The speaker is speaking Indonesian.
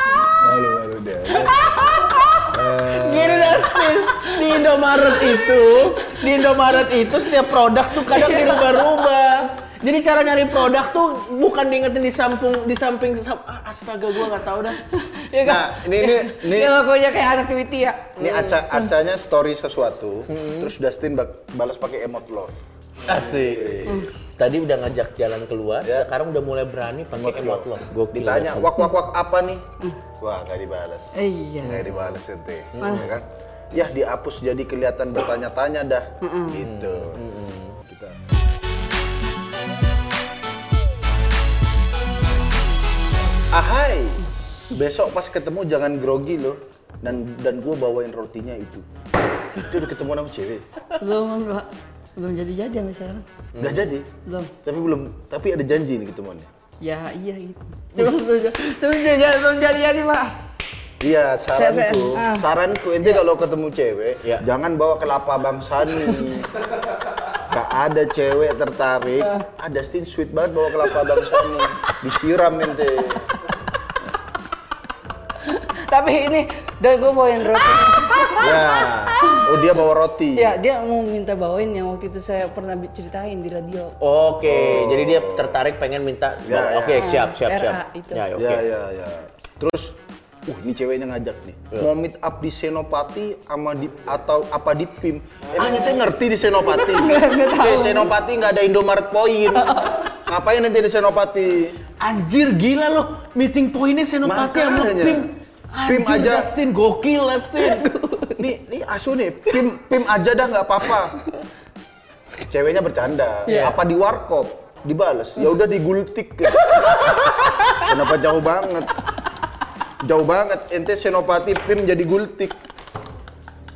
malu malu dia Gini Dustin, di Indomaret itu, di Indomaret itu setiap produk tuh kadang dirubah-rubah. Jadi cara nyari produk tuh bukan diingetin di samping di samping sam- ah, astaga gua nggak tahu dah. Ya kan? nah ini ini ini Yang Ya. lakunya Ya, kayak anak Twitty ya. ini aca acanya story sesuatu Hmm. terus Dustin bak- balas pakai emot love Asik. Tadi udah ngajak jalan keluar, Hmm. Ya. sekarang udah mulai berani pakai emot lo. Gokil. Hmm. ditanya wak wak wak apa nih wah nggak dibalas Eh. Iya. nggak dibalas ente ya kan ya dihapus jadi kelihatan bertanya-tanya dah gitu kita ahai besok pas ketemu jangan grogi loh dan dan gue bawain rotinya itu itu udah ketemu sama cewek Belum enggak. Belum jadi jajan misalnya. nggak Hmm. jadi Belum. tapi belum tapi ada janji nih ketemuannya Ya iya gitu. Cuma belum- belum jadi belum jadi jadi pak. Iya, Saya- saranku, saya- ah. saranku ente kalau ketemu cewek, Iya. jangan bawa kelapa bangsani. Gak ada cewek tertarik. Ah, Dustin sweet banget bawa kelapa bangsani. Disiram ente. Tapi ini dan gue bawain roti. Ya. Oh, dia bawa roti. ya dia mau minta bawain yang waktu itu saya pernah bi- ceritain di radio. Oke, jadi dia tertarik pengen minta. Oh. Ya, ya. Oke, siap, siap, siap. RA itu. Ya, oke. Ya, ya, ya. Terus, uh, ini ceweknya ngajak nih. Iya. Mau meet up di Senopati sama di atau apa di PIM. Ah. Emang ente ngerti di Senopati? Oke, Senopati nggak ada Indomaret Point. Ngapain ente di Senopati? Anjir gila loh, meeting pointnya Senopati sama Makanya. Pim. Pim Anjir, aja. Dustin, gokil Dustin. nih nih asu nih pim pim aja dah nggak apa-apa ceweknya bercanda Iya. apa di warkop dibales ya udah digultik kenapa jauh banget jauh banget ente senopati pim jadi gultik